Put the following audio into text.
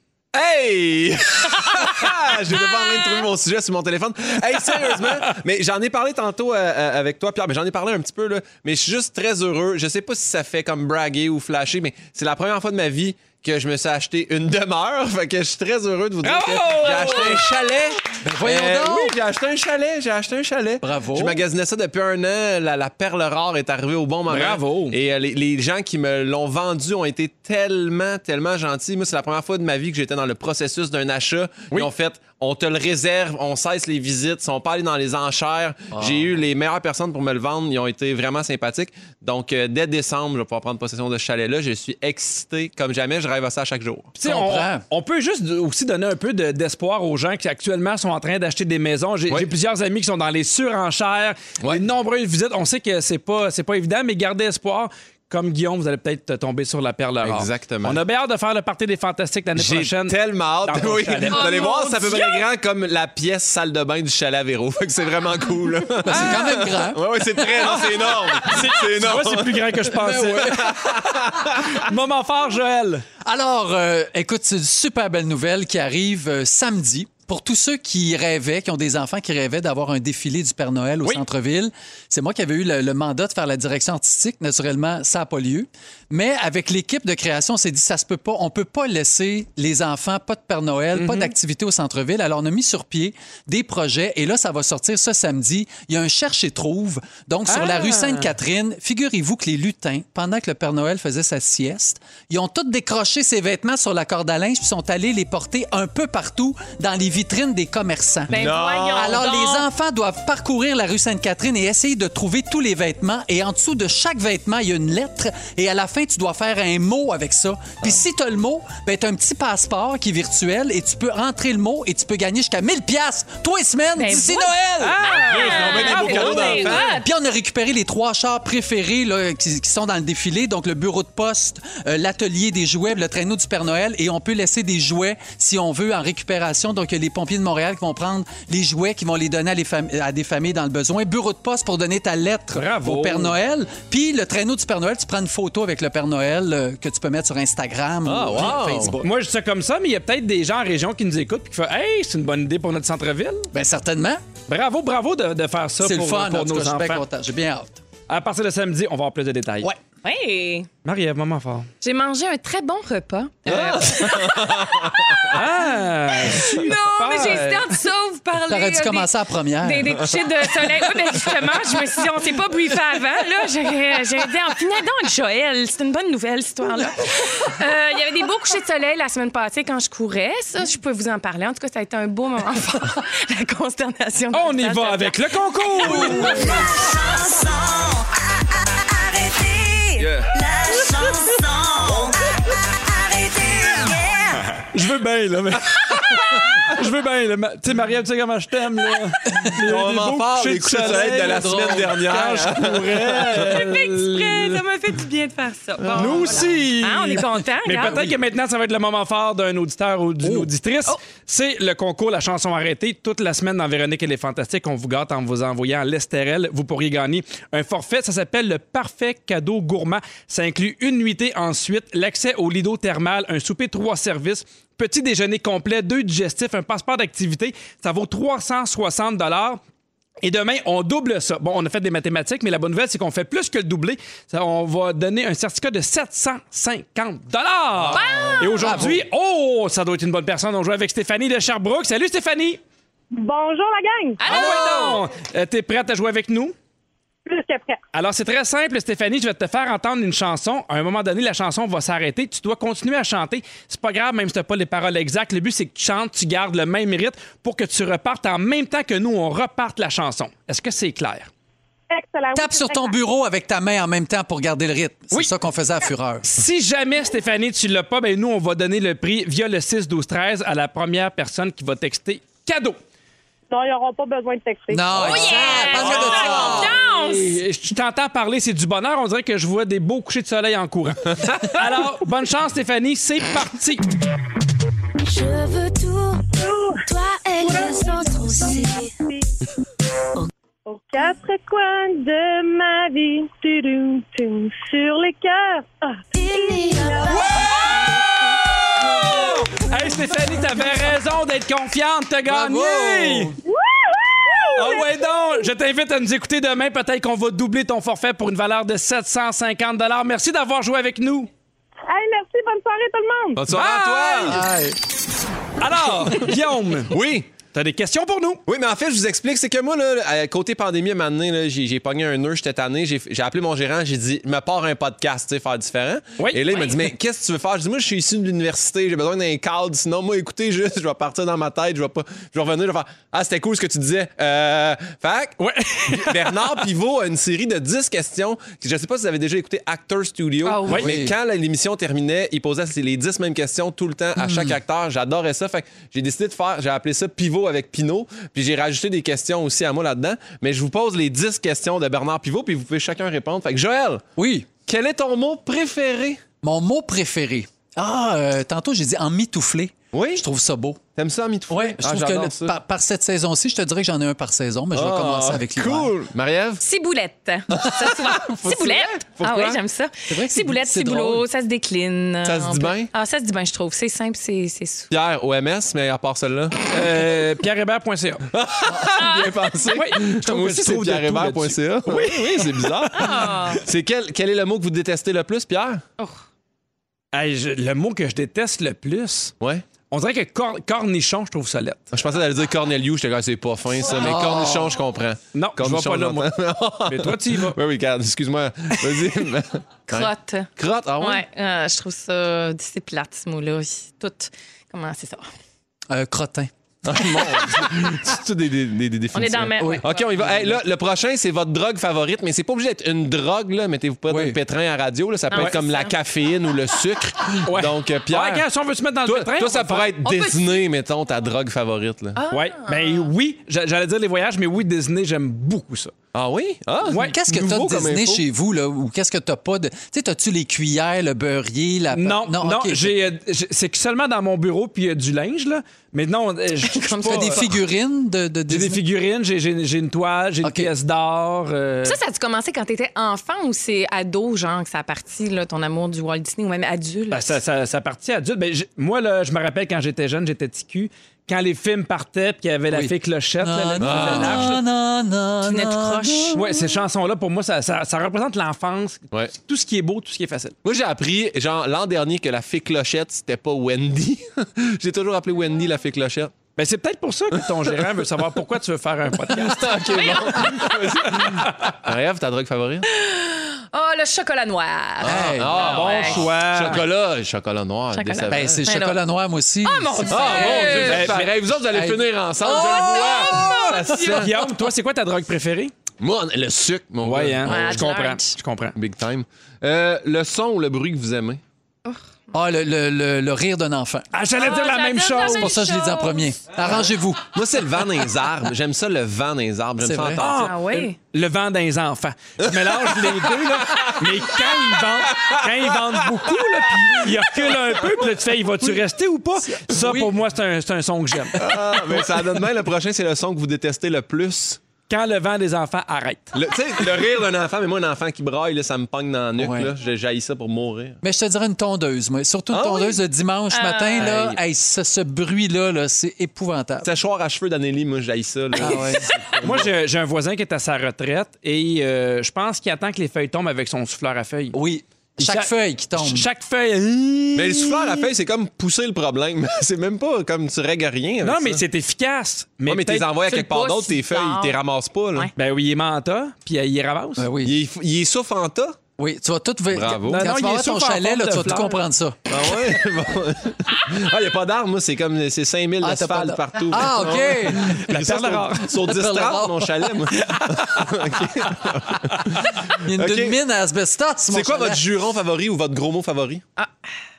Hey! J'ai pas envie de trouver mon sujet sur mon téléphone. Hey, sérieusement, mais j'en ai parlé tantôt euh, euh, avec toi, Pierre, mais j'en ai parlé un petit peu, là. Mais je suis juste très heureux. Je sais pas si ça fait comme braguer ou flasher, mais c'est la première fois de ma vie que je me suis acheté une demeure. Fait que je suis très heureux de vous dire que Bravo! j'ai acheté un chalet. Oh! Ben, Euh, voyons donc! Oui, j'ai acheté un chalet. J'ai acheté un chalet. Bravo. Je magasinais ça depuis un an. La, la perle rare est arrivée au bon moment. Bravo. Et euh, les, les gens qui me l'ont vendu ont été tellement, tellement gentils. Moi, c'est la première fois de ma vie que j'étais dans le processus d'un achat. Ils ont fait on te le réserve, on cesse les visites, ils sont pas allés dans les enchères. J'ai eu les meilleures personnes pour me le vendre. Ils ont été vraiment sympathiques. Donc, euh, dès décembre, je vais pouvoir prendre possession de ce chalet-là. Je suis excité comme jamais. Je rêve à ça à chaque jour. Tu sais, on, Comprends. on peut juste de- aussi donner un peu de- d'espoir aux gens qui actuellement sont en train d'acheter des maisons. J'ai j'ai plusieurs amis qui sont dans les surenchères, Ouais. de nombreuses visites. On sait que c'est pas c'est pas évident, mais gardez espoir. Comme Guillaume, vous allez peut-être tomber sur la perle rare. Exactement. On a bien hâte de faire le party des fantastiques l'année J'ai prochaine. tellement hâte. Dans ton Oui. chalet. Vous allez voir, ça peut être grand comme la pièce salle de bain du chalet à Véro. Fait que c'est vraiment cool. là. C'est quand même grand. Ouais, ouais, c'est très, non, c'est énorme. C'est Tu vois, énorme. c'est plus grand Ben que je pensais. Moment fort, Joël. Alors, euh, écoute, c'est une super belle nouvelle qui arrive euh, samedi. Pour tous ceux qui rêvaient, qui ont des enfants qui rêvaient d'avoir un défilé du Père Noël au Oui. centre-ville, c'est moi qui avais eu le, le mandat de faire la direction artistique. Naturellement, ça n'a pas lieu. Mais avec l'équipe de création, on s'est dit, ça se peut pas. On peut pas laisser les enfants, pas de Père Noël, pas d'activité au centre-ville. Alors, on a mis sur pied des projets et là, ça va sortir ce samedi. Il y a un cherche et trouve. Donc, sur la rue Sainte-Catherine, figurez-vous que les lutins, pendant que le Père Noël faisait sa sieste, ils ont tous décroché ses vêtements sur la corde à linge puis sont allés les porter un peu partout dans les vitrines des commerçants. Ben voyons Alors, donc. les enfants doivent parcourir la rue Sainte-Catherine et essayer de trouver tous les vêtements. Et en dessous de chaque vêtement, il y a une lettre. Et à la fin, tu dois faire un mot avec ça. Puis si tu as le mot, ben, tu as un petit passeport qui est virtuel et tu peux entrer le mot et tu peux gagner jusqu'à 1000 pièces tous les semaines Ben d'ici voilà. Noël. On met des beaux cadeaux ben d'enfants. ouais. Puis on a récupéré les trois chars préférés là, qui, qui sont dans le défilé, donc le bureau de poste, euh, l'atelier des jouets, le traîneau du Père Noël, et on peut laisser des jouets si on veut en récupération. Donc il y a les pompiers de Montréal qui vont prendre les jouets, qui vont les donner à, les fam- à des familles dans le besoin. Bureau de poste pour donner ta lettre Bravo. au Père Noël. Puis le traîneau du Père Noël, tu prends une photo avec le Père Noël euh, que tu peux mettre sur Instagram Ah, ou Ah, wow. Facebook. Moi, je dis ça comme ça, mais il y a peut-être des gens en région qui nous écoutent et qui font Hey, c'est une bonne idée pour notre centre-ville. Bien Ben, certainement, Bravo, bravo de, de faire ça c'est le pour, fun. pour en tout nos cas, je suis bien enfants. content. J'ai bien hâte. À partir de samedi, on va avoir plus de détails. Ouais. Hey! Marie-Ève, moment fort. J'ai mangé un très bon repas. Euh, Ah! non, mais j'ai hésité entre ça ou vous parler. T'aurais dû euh, des- commencer à la première. Des, des couchers de soleil. Oui, mais justement, je me suis dit, on s'est pas briefé avant. Là, j'ai j'ai dit, en finale, donc, Joël, c'est une bonne nouvelle, cette histoire-là. Euh, Il y avait des beaux couchers de soleil la semaine passée quand je courais. Ça, je peux vous en parler. En tout cas, ça a été un beau moment fort. La consternation. de On y Christophe va Laplante. avec le concours! Yeah. je veux bien, là, mais. je veux bien, là. ma- Tu sais, Marie-Ève, tu sais comment je t'aime, là. Les, moment fort, les couchers de soleil de la semaine dernière. Quand je courais. Fait exprès, ça m'a fait du bien de faire ça. Bon, Nous voilà. aussi! Hein, on est contents, Mais regarde. peut-être que maintenant, ça va être le moment fort d'un auditeur ou d'une auditrice. Oh. C'est le concours La chanson arrêtée. Toute la semaine dans Véronique et les Fantastiques, on vous gâte en vous envoyant à l'Estérel. Vous pourriez gagner un forfait. Ça s'appelle le Parfait Cadeau Gourmand. Ça inclut une nuitée ensuite, l'accès au lido thermal, un souper trois services, petit déjeuner complet, deux digestifs, un passeport d'activité. Ça vaut 360 et demain, on double ça. Bon, on a fait des mathématiques, mais la bonne nouvelle, c'est qu'on fait plus que le doublé. Ça, On va donner un certificat de 750 dollars. Et aujourd'hui, oh, ça doit être une bonne personne. On joue avec Stéphanie de Sherbrooke. Salut Stéphanie. Bonjour la gang! Ah ouais donc. Euh, T'es prête à jouer avec nous? Plus que prêt. Alors, c'est très simple, Stéphanie. Je vais te faire entendre une chanson. À un moment donné, la chanson va s'arrêter. Tu dois continuer à chanter. C'est pas grave, même si t'as pas les paroles exactes. Le but, c'est que tu chantes, tu gardes le même rythme pour que tu repartes en même temps que nous, on reparte la chanson. Est-ce que c'est clair? Excellent. Tape Oui, sur c'est ton clair. bureau avec ta main en même temps pour garder le rythme. C'est Oui. ça qu'on faisait à Fureur. Si jamais, Stéphanie, tu l'as pas, ben nous, on va donner le prix via le 6-12-13 à la première personne qui va texter cadeau. Non, ils n'auront pas besoin de texter. Non, exact. Parle-moi Oh, de ça. Et je t'entends parler, c'est du bonheur. On dirait que je vois des beaux couchers de soleil en courant. Alors, bonne chance, Stéphanie. C'est parti. Je veux tout, toi et les autres aussi. Aux quatre coins de ma vie, tu sur les cœurs. Ah, Il n'y a pas Hey, Stéphanie, t'avais raison d'être confiante. T'as gagné. Bravo. Ah ouais donc, je t'invite à nous écouter demain. Peut-être qu'on va doubler ton forfait pour une valeur de 750 Merci d'avoir joué avec nous. Hey, merci, bonne soirée, tout le monde. Bonne soirée à Alors, Guillaume. Oui. T'as des questions pour nous? Oui, mais en fait, je vous explique. C'est que moi, là, à côté pandémie, à un moment donné, là, j'ai, j'ai pogné un nœud, j'étais tanné. J'ai, j'ai appelé mon gérant, j'ai dit, me part un podcast, tu sais, faire différent. Et là, il m'a dit, mais Ben, qu'est-ce que tu veux faire? J'ai dit, moi, je suis issu de l'université, j'ai besoin d'un cadre. Sinon, moi, écoutez, juste, je vais partir dans ma tête, je vais pas. Je vais revenir, je vais faire, ah, c'était cool ce que tu disais. Euh, fac. Ouais. Bernard Pivot a une série de 10 questions. Je sais pas si vous avez déjà écouté Actor Studio. Ah oui. Mais Oui. quand la- l'émission terminait, il posait les 10 mêmes questions tout le temps à Hmm. chaque acteur. J'adorais ça. Fait que j'ai décidé de faire, j'ai appelé ça Pivot avec Pinot. Puis j'ai rajouté des questions aussi à moi là-dedans. Mais je vous pose les 10 questions de Bernard Pivot, puis vous pouvez chacun répondre. Fait que Joël. Oui. Quel est ton mot préféré? Mon mot préféré. Ah, euh, tantôt, j'ai dit en mitouflé. Oui. Je trouve ça beau. T'aimes ça en mitouflé? Oui, je trouve que j'adore le- ça. par, par cette saison-ci, je te dirais que j'en ai un par saison, mais je vais Ah, commencer avec l'hiver. Cool! Marie-Ève? Ciboulette. Ça, souvent. Ciboulette. Ah oui, Pourquoi? j'aime ça. C'est vrai que c'est- Ciboulette, c'est ciboulot, drôle. ça se décline. Ça se On dit peut- bien? Ah, ça se dit bien, je trouve. C'est simple, c'est c'est sou- Pierre, OMS, mais à part celle-là. Euh, pierrehébert.ca. Bien pensé. Oui, Ah! je trouve Moi que aussi, tu c'est trouves de tout pierrehébert.ca. Oui, oui, c'est bizarre. Ah. C'est quel, quel est le mot que vous détestez le plus, Pierre? Hey, je- le mot que je déteste le plus. Ouais. On dirait que cor- cornichon, je trouve ça lettre. Je pensais d'aller dire Corneliu, j'étais comme c'est pas fin ça, mais Oh. Cornichon, je comprends. Non, je Cornichon, vais pas là, j'entends. moi. Mais toi, tu y vas. Oui, oui, regarde, excuse-moi. Vas-y. Crotte. Crotte, ah ouais? Ouais, euh, je trouve ça. C'est plate, ce mot-là. Tout. Comment c'est ça? Euh, crottin. Ah, mon Dieu. C'est tout des, des, des, des On est définitions. dans la mer, Oui. ouais. OK, on y va. Hey, là, le prochain, c'est votre drogue favorite, mais c'est pas obligé d'être une drogue, là. Mettez-vous pas dans le pétrin à radio, là. Ça peut Non, être ouais, comme c'est la ça. caféine ou le sucre. Donc, euh, Pierre. Ouais, regarde, si on veut se mettre dans le toi, pétrin, Toi, on ça va faire- pourrait être On peut- Disney, mettons, ta drogue favorite, là. Ouais. Ben oui, j'a- j'allais dire les voyages, mais oui, Disney, j'aime beaucoup ça. Ah oui? Ah, Ouais. Qu'est-ce que t'as Nouveau de comme Disney info. chez vous, là? Ou qu'est-ce que t'as pas de. Tu sais, t'as-tu les cuillères, le beurrier, la. Non, non, Ben, ok. j'ai, euh, j'ai- c'est que seulement dans mon bureau, puis il y a du linge, là. Mais non, euh, je- je suis T'as pas- des figurines de, de J'ai Disney? des figurines, j'ai, j'ai- j'ai une toile, j'ai une pièce d'or. euh, Ça, ça a dû commencer quand t'étais enfant ou c'est ado, genre, que ça a parti, là, ton amour du Walt Disney ou même adulte? Ben, ça, ça, ça partit adulte. Ben, j'ai- moi, là, je me rappelle quand j'étais jeune, j'étais ticu. Quand les films partaient, puis qu'il y avait la Oui. fée clochette, là, la- Non, la- la- la- non, non, non, Qui venait tout non, croche. Ouais, ces chansons-là, pour moi, ça, ça, ça représente l'enfance, Ouais. tout ce qui est beau, tout ce qui est facile. Moi, j'ai appris, genre, l'an dernier, que la fée clochette, c'était pas Wendy. j'ai toujours appelé Wendy la fée clochette. Ben, c'est peut-être pour ça que ton gérant veut savoir pourquoi tu veux faire un podcast. ok, bon. Rêve, ta drogue favorite? Oh, le chocolat noir. Hey. Ah, bon ouais. choix. Chocolat, chocolat noir, Chocolat. décevant. Ben, c'est Ben, chocolat là. noir, moi aussi. Ah, mon Dieu! Ah, mon Dieu, vous Ben, êtes pareil. Vous autres, vous allez Hey. finir ensemble, je Oh! Oh! le vois. Ça se sent. Guillaume, toi, c'est quoi ta drogue préférée? Moi, le sucre, mon Ouais, gars. hein? Ouais, je Adlerch. comprends. Je comprends. Big time. Euh, le son ou le bruit que vous aimez? Ah, le, le- le- le rire d'un enfant. Ah, j'allais dire la j'allais même dire chose. la C'est même- pour ça que je l'ai dit en premier. Arrangez-vous. Moi, c'est le vent dans les arbres. J'aime ça, le vent dans les arbres. C'est J'aime ça vrai. entendre. Ah oui. Le vent des enfants. Je mélange les deux, là. Mais quand ils vendent, quand ils vendent beaucoup, là, puis ils reculent un peu, puis là, tu fais, il va-tu rester ou pas? Ça, Oui. pour moi, c'est un, c'est un son que j'aime. Ah, ben, ça donne bien. Le prochain, c'est le son que vous détestez le plus. Quand le vent des enfants arrête. Le- Tu sais, le rire d'un enfant, mais moi, un enfant qui braille, là, ça me pogne dans la nuque. Ouais. là. Je jaillis ça pour mourir. Mais je te dirais une tondeuse, moi. Surtout une Ah oui? tondeuse le dimanche matin, là. Hey, ce, ce bruit-là, là, c'est épouvantable. Séchoir à cheveux d'Anélie, moi, je jaillis ça. là. Ah ouais. Moi, j'ai j'ai un voisin qui est à sa retraite et euh, je pense qu'il attend que les feuilles tombent avec son souffleur à feuilles. Oui. Il Chaque sa- feuille qui tombe. Ch- Chaque feuille. Mais le souffleur à la feuille, c'est comme pousser le problème. c'est même pas comme tu règles rien. avec Non, mais ça. c'est efficace. Ouais, mais t'es peut-être- envoyé à tu quelque le part pousses, d'autres, tes il feuilles, part. t'es ramasse pas. Là. Ouais. Ben oui, il est manta, puis euh, il les ramasse. Ah oui. Il, est, il est souffle en tas. Oui, tu vas tout. Bravo. Quand Non, non, il tu vas est avoir ton souffle en chalet, forme là, de tu vas tout fleur. comprendre ça. Ah ouais? Bon. Ah, il n'y a pas d'armes, moi. C'est comme c'est 5000 Ah, t'as pas asphaltes de- partout. Ah, OK. La perle rare. Sur La 10 perle rare. armes, mon chalet, moi. Il y a une, OK. d'une mine à asbestos. C'est quoi votre juron favori ou votre gros mot favori?